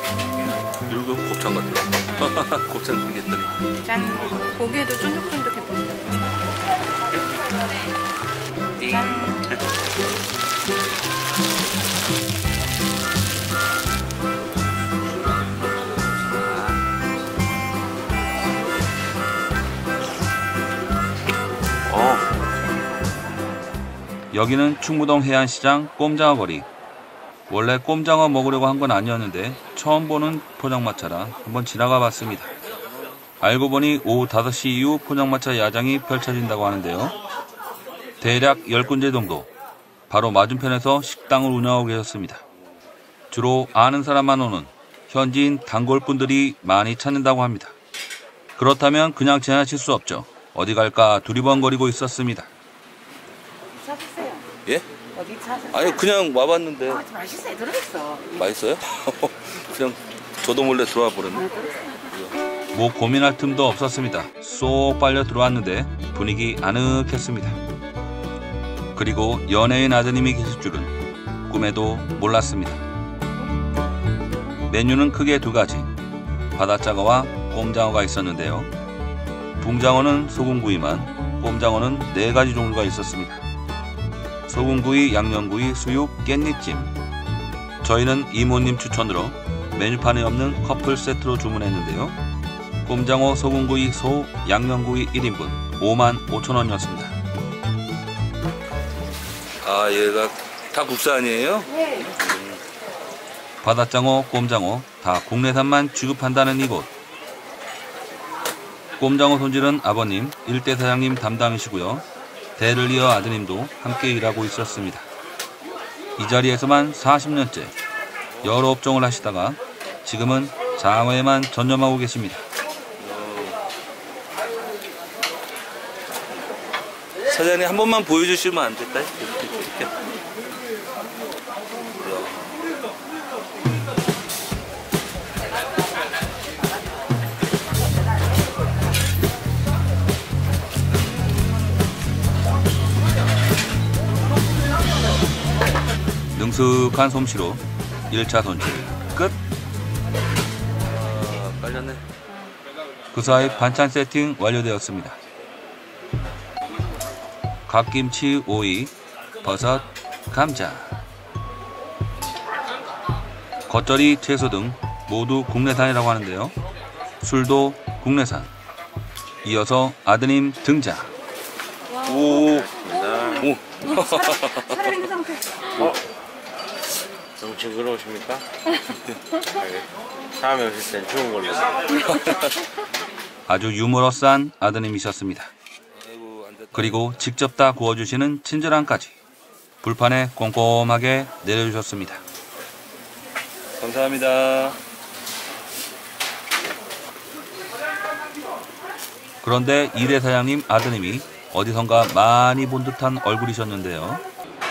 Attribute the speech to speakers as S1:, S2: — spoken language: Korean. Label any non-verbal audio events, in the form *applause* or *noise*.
S1: *laughs* 곱창 튀겼더니.
S2: 짠. 고기에도 쫀득쫀득해 보인다.
S1: 띵. 어,
S3: 여기는 충무동 해안시장 꼼장어 거리. 원래 꼼장어 먹으려고 한 건 아니었는데 처음 보는 포장마차라 한번 지나가 봤습니다. 알고 보니 오후 5시 이후 포장마차 야장이 펼쳐진다고 하는데요. 대략 10군데 정도 바로 맞은편에서 식당을 운영하고 계셨습니다. 주로 아는 사람만 오는 현지인 단골분들이 많이 찾는다고 합니다. 그렇다면 그냥 지나칠 수 없죠. 어디 갈까 두리번거리고 있었습니다.
S2: 찾으세요.
S1: 예?
S2: 어디 찾으세요?
S1: 아니 그냥 와봤는데
S2: 아, 맛있어요. 들어있어. *laughs*
S1: 맛있어요? 그냥 저도 몰래 들어와 버렸네.
S3: 뭐 고민할 틈도 없었습니다. 쏙 빨려 들어왔는데 분위기 아늑했습니다. 그리고 연예인 아드님이 계실 줄은 꿈에도 몰랐습니다. 메뉴는 크게 두 가지. 바다장어와 꼼장어가 있었는데요. 붕장어는 소금구이만, 꼼장어는 네 가지 종류가 있었습니다. 소금구이, 양념구이, 수육, 깻잎찜. 저희는 이모님 추천으로 메뉴판에 없는 커플 세트로 주문했는데요. 꼼장어 소금구이 소 양념구이 1인분 5만 5천 원이었습니다.
S1: 아 얘가 다 국산이에요?
S2: 네.
S3: 바다장어, 꼼장어 다 국내산만 취급한다는 이곳. 꼼장어 손질은 아버님, 일대 사장님 담당이시고요. 대를 이어 아드님도 함께 일하고 있었습니다. 이 자리에서만 40년째 여러 업종을 하시다가 지금은 장어에만 전념하고 계십니다.
S1: 사장님 한 번만 보여주시면 안 이렇게.
S3: 능숙한 솜씨로 1차 손질 끝.
S1: 아 깔렸네.
S3: 그 사이 반찬 세팅 완료되었습니다. 갓김치, 오이, 버섯, 감자, 겉절이, 채소 등 모두 국내산이라고 하는데요. 술도 국내산. 이어서 아드님 등장.
S1: 오. 오.
S2: 살아있는 상태. *laughs*
S4: 너무 징그러우십니까? 네. 다음에 오실 땐 좋은 걸로.
S3: 아주 유머러스한 아드님이셨습니다. 그리고 직접 다 구워주시는 친절함까지 불판에 꼼꼼하게 내려주셨습니다.
S1: 감사합니다.
S3: 그런데 이대 사장님 아드님이 어디선가 많이 본 듯한 얼굴이셨는데요.